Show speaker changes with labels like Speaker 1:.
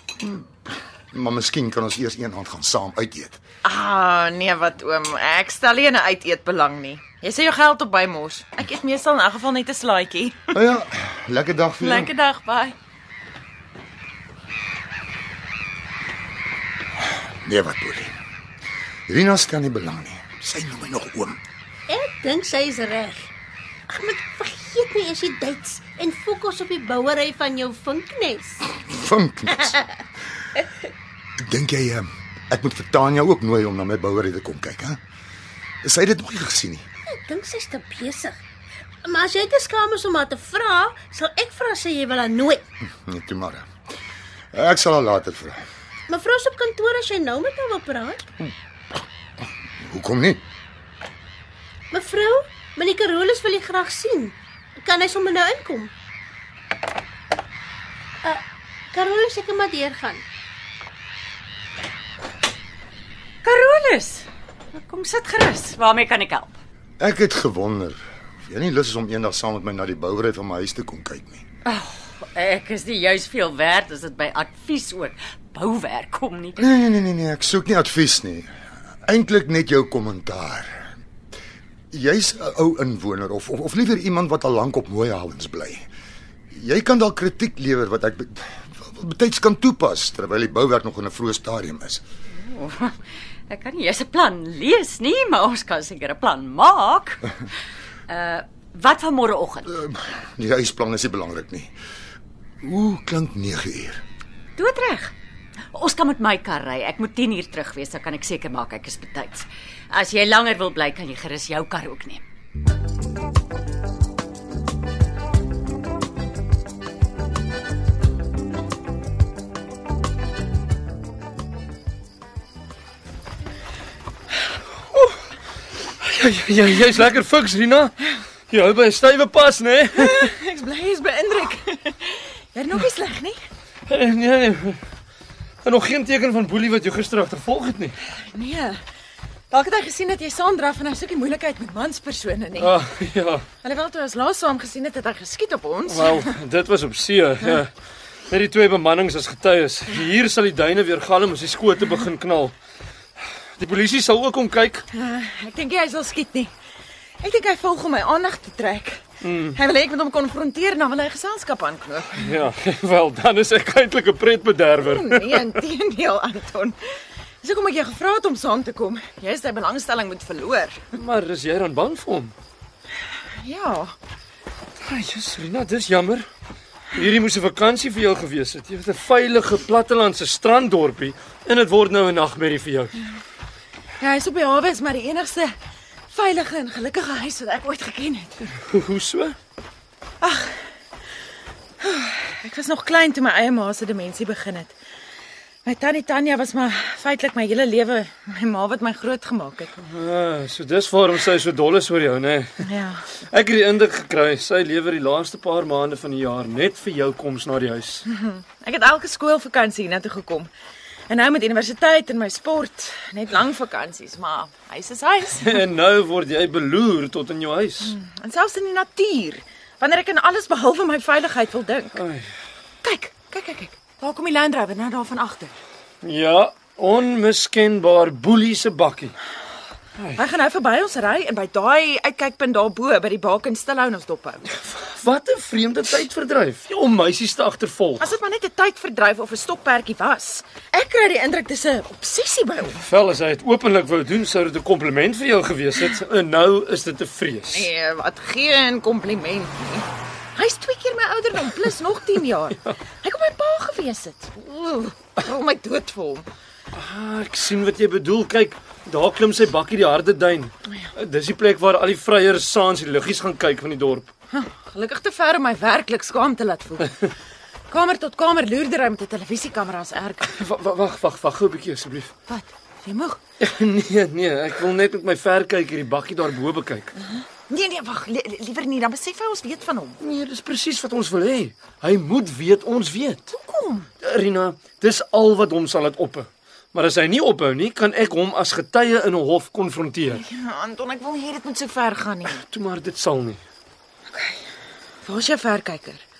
Speaker 1: maar miskien kan ons eers een aand gaan saam uit eet.
Speaker 2: Ah, nee wat oom, ek stel nie 'n uiteet belang nie. Jy sê jou geld op by mors. Ek eet meestal in elk geval net 'n slaaitjie.
Speaker 1: Nou ja, lekker dag vir jou.
Speaker 2: Lekker dag, bye.
Speaker 1: Nee, wat Polly. Rina stel nie belang nie. Sy noem my nog oom.
Speaker 3: Ek dink sy is reg. Ag, maar vergeet nie eers die dates en fokus op die bouery van jou vinknes.
Speaker 1: Vinknis. Dink jy ehm, ek moet vir Tanya ook nooi om na my bouery te kom kyk, hè? Sy het dit nog nie gesien nie.
Speaker 3: Ek dink sy's te besig. Maar as jy te skaam is om haar te vra, sal ek vra sy jy wil haar nooi.
Speaker 1: Nee, toe maar. Ek sal haar later vra.
Speaker 3: Mevrou se op kantoor as jy nou met haar wil praat.
Speaker 1: Hoekom nie?
Speaker 3: Mevrou, meneer Carolus wil u graag sien. Kan hy sommer nou inkom? Uh, Carolus, ek kan maar deurgaan.
Speaker 2: Carolus. Kom sit gerus. Waarmee kan ek help?
Speaker 1: Ek het gewonder of jy nie lus is om eendag saam met my na die bouery van my huis te kom kyk nie.
Speaker 4: Ek is nie juis veel werd as dit by advies ook bouwerk kom nie.
Speaker 1: Nee, nee, nee, nee, nee, ek soek nie advies nie. Eintlik net jou kommentaar. Jy's 'n ou inwoner of of, of liewer iemand wat al lank op mooi hawens bly. Jy kan dalk kritiek lewer wat ek be- wat betyds kan toepas terwyl die bouwerk nog in 'n vroeë stadium is.
Speaker 2: Oh.
Speaker 4: Ek kan nie eers 'n plan lees nie, maar ons kan seker 'n plan maak. Uh wat van môreoggend?
Speaker 1: Die huisplan is nie belangrik nie. Hoe klink 9 uur?
Speaker 4: Doet reg. Ons kan met my kar ry. Ek moet 10 uur terug wees, dan kan ek seker maak ek is betyds. As jy langer wil bly, kan jy gerus jou kar ook neem.
Speaker 5: Ja, ja, ja, jy's lekker fiks, Rina. Jy hou by 'n stywe pas, né?
Speaker 2: Ek's bly jy's beïndruk. Jy's nog nie sleg nie.
Speaker 5: Nee, Eh, nee. En nog geen teken van Boelie wat jou gister agtervolg het nie.
Speaker 2: Nee. Dalk het hy gesien dat jy Sandra van nou soekie moeilikheid met manspersone nie.
Speaker 5: Ah, ja.
Speaker 2: Alhoewel toe ons laas saam gesien het, het hy geskiet op ons.
Speaker 5: Wel, dit was op see. Ja. Net die twee bemannings as getuies. Hier sal die duine weer galm as die skote begin knal. Die polisie sal ook kom kyk.
Speaker 2: Ah, Ek dink nie hy sal skiet nie. Ek dink hy volg om my aandag te trek. Mm. Hy wil hê ek moet hom konfronteer en dan wil hy geselskap aanknoop.
Speaker 5: Ja, wel, dan is ek eintlik 'n pretbederwer.
Speaker 2: Nee, inteendeel, Anton. Dis hoekom ek jou gevra het om saam te kom. Jy is sy belangstelling moet verloor.
Speaker 5: Maar is jy dan bang vir hom?
Speaker 2: Ja.
Speaker 5: Jesus, Rina, dis jammer. Hierdie moes 'n vakansie vir jou gewees het. Jy het 'n veilige plattelandse stranddorpie en dit word nou 'n nagmerrie vir jou.
Speaker 2: Ja, hy is op die hawe is maar die enigste veilige en gelukkige huis wat ek ooit geken het.
Speaker 5: Hoe, hoe so?
Speaker 2: Ek was nog klein toe my eie ma se demensie begin het. My tannie Tanya was maar feitelik my hele lewe my ma wat my grootgemaak het.
Speaker 5: Ah, so dis waarom sy so dol is oor jou, né? Nee.
Speaker 2: Ja.
Speaker 5: Ek het die indruk gekry sy lewer die laaste paar maande van die jaar net vir jou koms na die huis.
Speaker 2: Ek het elke skoolvakansie hiernatoe gekom. En nou met universiteit en my sport, net lang vakansies, maar huis is huis.
Speaker 5: en nou word jy beloer tot in jou huis.
Speaker 2: En selfs in die natuur, wanneer ek aan alles behalwe my veiligheid wil dink.
Speaker 5: Ai.
Speaker 2: Kyk, kyk, kyk, kyk. Daar kom die Land Rover nou daarvan agter.
Speaker 5: Ja, onmiskenbaar boelie se bakkie.
Speaker 2: Hy gaan nou verby ons ry en by daai uitkykpunt daarbo by die baken stilhou en ons dop hou.
Speaker 5: Wat 'n vreemde tydverdryf om meisies te agtervolg.
Speaker 2: As dit maar net 'n tydverdryf of 'n stokperdjie was. Ek kry die indruk dis 'n obsessie by hom.
Speaker 5: Wel as hy dit openlik wou doen, sou dit 'n kompliment vir jou gewees het. En nou is dit 'n vrees.
Speaker 2: Nee, wat geen kompliment nie. Hy's twee keer my ouderdom plus nog 10 jaar. Hy kom my pa gewees het. Ooh, oh my dood vir hom.
Speaker 5: Ah, ek sien wat jy bedoel. Kyk, daar klim sy bakkie die harde duin.
Speaker 2: Oh ja.
Speaker 5: Eh, Dis die plek waar al die vryers saans die liggies gaan kyk van die dorp.
Speaker 2: Huh, Gelukkig te ver om my werklik skaam te laat voel. Kamer tot kamer loerder hy met 'n televisiekamera ons erg.
Speaker 5: Wa- wa- Wag, wag, wag gou 'n bietjie asseblief.
Speaker 2: Wat? Jy moeg.
Speaker 5: nee, nee, ek wil net met my verkyker die bakkie daar bo bekyk.
Speaker 2: Nee nee, wag, li li- liewer nie, dan besef hy ons weet van hom.
Speaker 5: Nee, dis presies wat ons wil hê. Hy moet weet ons weet.
Speaker 2: Hoekom?
Speaker 5: Rina, dis al wat hom sal laat ophou. Maar as hy nie ophou nie, kan ek hom as getuie in 'n hof konfronteer.
Speaker 2: Ja, Anton, ek wil nie hê dit moet so ver gaan nie.
Speaker 5: Toe maar dit sal nie.
Speaker 2: Waar is jou verkyker?